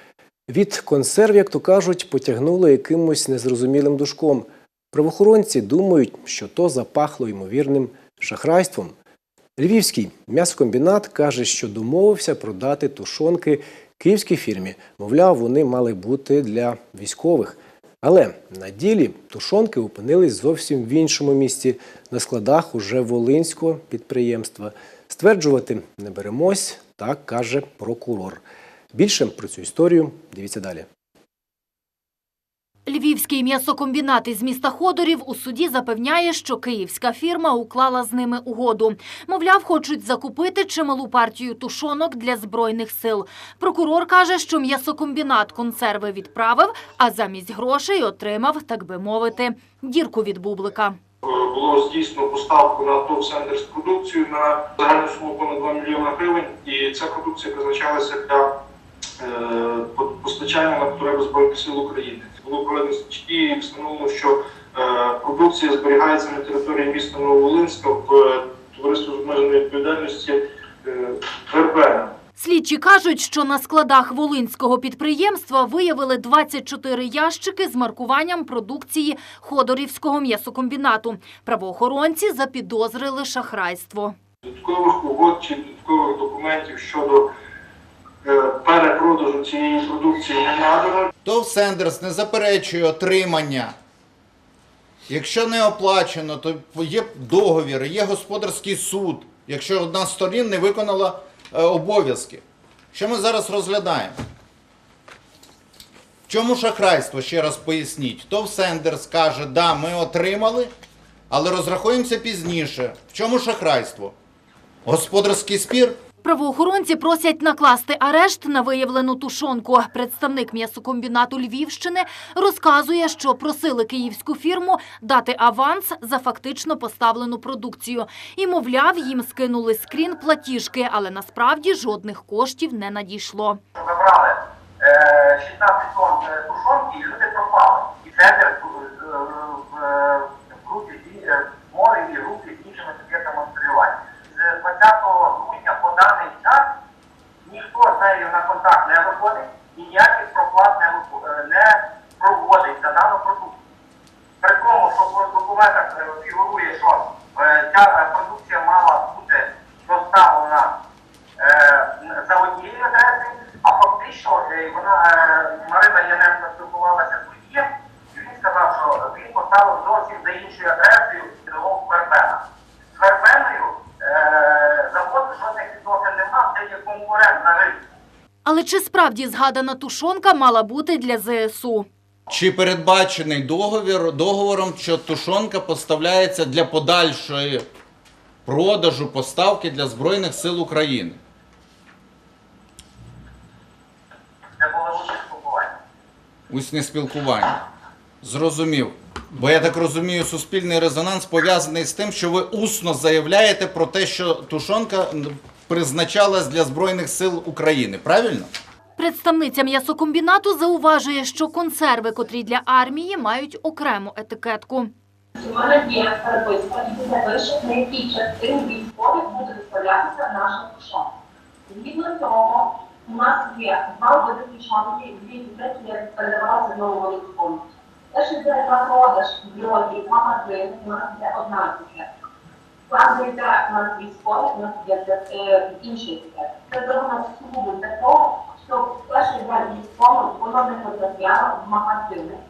Від консерв, як то кажуть, потягнуло якимось незрозумілим душком. Правоохоронці думають, що то запахло ймовірним шахрайством. Львівський м'ясокомбінат каже, що домовився продати тушонки київській фірмі. Мовляв, вони мали бути для військових. Але на ділі тушонки опинились зовсім в іншому місці, на складах уже волинського підприємства. Стверджувати не беремось, так каже прокурор. Більше про цю історію дивіться далі. Львівський м'ясокомбінат із міста Ходорів у суді запевняє, що київська фірма уклала з ними угоду. Мовляв, хочуть закупити чималу партію тушонок для збройних сил. Прокурор каже, що м'ясокомбінат консерви відправив, а замість грошей отримав, так би мовити, дірку від бублика. було здійснено поставку на ТОВ «Сендерс» продукцію на загальну суму понад 2 мільйони гривень, і ця продукція призначалася для е, постачання на потреби Збройних сил України. Було проведено слідчі і встановлено, що е, продукція зберігається на території міста Нововолинська в е, товаристві з обмеженої відповідальності «Вербена». Слідчі кажуть, що на складах волинського підприємства виявили 24 ящики з маркуванням продукції Ходорівського м'ясокомбінату. Правоохоронці запідозрили шахрайство. Додаткових угод чи додаткових документів щодо е, перепродажу цієї продукції не надано. ТОВ Сендерс не заперечує отримання. Якщо не оплачено, то є договір, є господарський суд, якщо одна з сторін не виконала е, обов'язки. Що ми зараз розглядаємо? В чому шахрайство, ще раз поясніть. ТОВ Сендерс каже, да, ми отримали, але розрахуємося пізніше. В чому шахрайство? Господарський спір? Правоохоронці просять накласти арешт на виявлену тушонку. Представник м'ясокомбінату Львівщини розказує, що просили київську фірму дати аванс за фактично поставлену продукцію. І, мовляв, їм скинули скрін платіжки, але насправді жодних коштів не надійшло. забрали е, 16 тонн е, тушонки, і люди пропали. І центр е, в, не і ніяких проплат не, е, не проводить за дану продукцію. При тому, що в документах е, фігурує, що е, ця продукція мала бути доставлена за однією адресою, а фактично вона Марина Яненко спілкувалася з водієм, і він сказав, що він поставив зовсім за іншою адресою дорогу Вербена. З Вербеною завод жодних відносин не мав, це є конкурент на ринку. Але чи справді згадана тушонка мала бути для ЗСУ? Чи передбачений договір, договором, що тушонка поставляється для подальшої продажу поставки для Збройних сил України? Це було лише спілкування. Усне спілкування. Зрозумів. Бо я так розумію, суспільний резонанс пов'язаний з тим, що ви усно заявляєте про те, що тушонка призначалась для Збройних сил України. Правильно? Представниця м'ясокомбінату зауважує, що консерви, котрі для армії, мають окрему етикетку. У мене є переписка, буде пише, на якій частині військових буде доставлятися наша душа. Згідно цього, у нас є два види печатки, дві які передавалися нового військовому. Перший це продаж другий магазин, у нас є одна етикетка. Складно на у нас є е. Це зроблено сугубо такого, що щоб перший день військовому воно не потрапляло в магазини.